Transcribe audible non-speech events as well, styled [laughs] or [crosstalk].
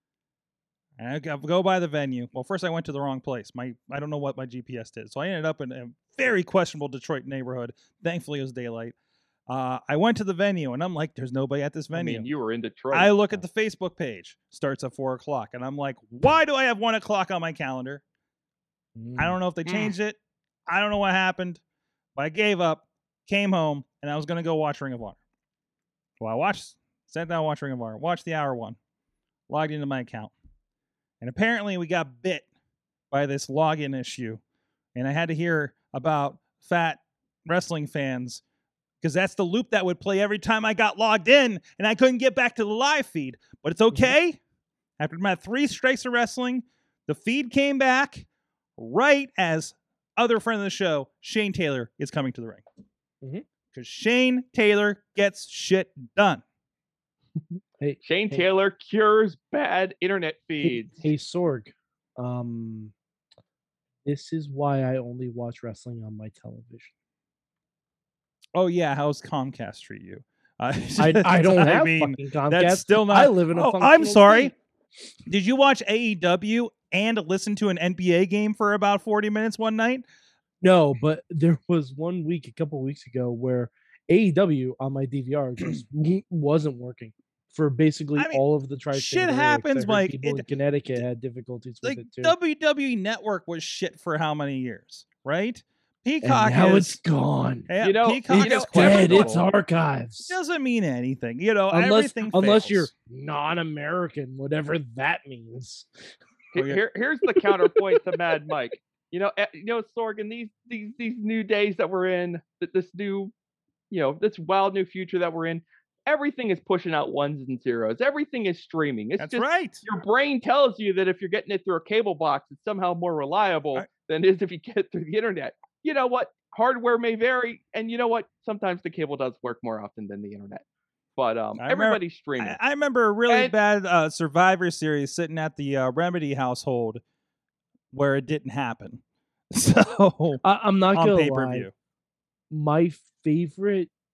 And I go- go by the venue. Well, first I went to the wrong place. My I don't know what my GPS did, so I ended up in a very questionable Detroit neighborhood. Thankfully, it was daylight. Uh, I went to the venue, and I'm like, "There's nobody at this I venue." mean, you were in Detroit. I look at the Facebook page, starts at four o'clock, and I'm like, why do I have one o'clock on my calendar? I don't know if they Mm. changed it. I don't know what happened, but I gave up, came home, and I was gonna go watch Ring of Honor. Well, I watched, sat down, watch Ring of Honor, watched the hour one, logged into my account, and apparently we got bit by this login issue, and I had to hear about fat wrestling fans because that's the loop that would play every time I got logged in, and I couldn't get back to the live feed. But it's Mm-hmm. okay. After my three strikes of wrestling, the feed came back right as other friend of the show, Shane Taylor, is coming to the ring. Mhm. Because Shane Taylor gets shit done. Shane Hey. Taylor cures bad internet Hey, feeds. hey, Sorg. Um, this is why I only watch wrestling on my [laughs] television. Oh yeah, how's Comcast treat you? [laughs] Uh, I, [laughs] I don't have mean, fucking Comcast. that's still not. I live in a Oh, functional I'm sorry. state. Did you watch AEW and listen to an NBA game for about 40 minutes one night? No, but there was one week a couple weeks ago where AEW on my [clears throat] DVR just w- wasn't working for basically I mean, all of the tri shit happens, Mike. People It- in Connecticut had difficulties with Like it too. WWE Network was shit for how many years, right? Peacock and now is it's gone. yeah, You know, Peacock you know, is it's dead. questionable. It's archives. doesn't mean anything, you know. Unless, everything unless you're fails. non-American, whatever that means. He- Oh, yeah. Here, here's the counterpoint to Mad Mike. You know, eh, you know, Sorg, in these these these new days that we're in, that this new, you know, this wild new future that we're in, everything is pushing out ones and zeros. Everything is streaming. It's That's just right. your brain tells you that if you're getting it through a cable box, it's somehow more reliable I- than [laughs] it is if you get it through the internet. You know what? Hardware may vary, and you know what? Sometimes the cable does work more often than the internet. But um, I remember- everybody's streaming. I, I remember a really And- bad uh, Survivor series sitting at the uh, Remedy household where it didn't happen. [laughs] So I, I'm not on gonna pay per lie. view, my favorite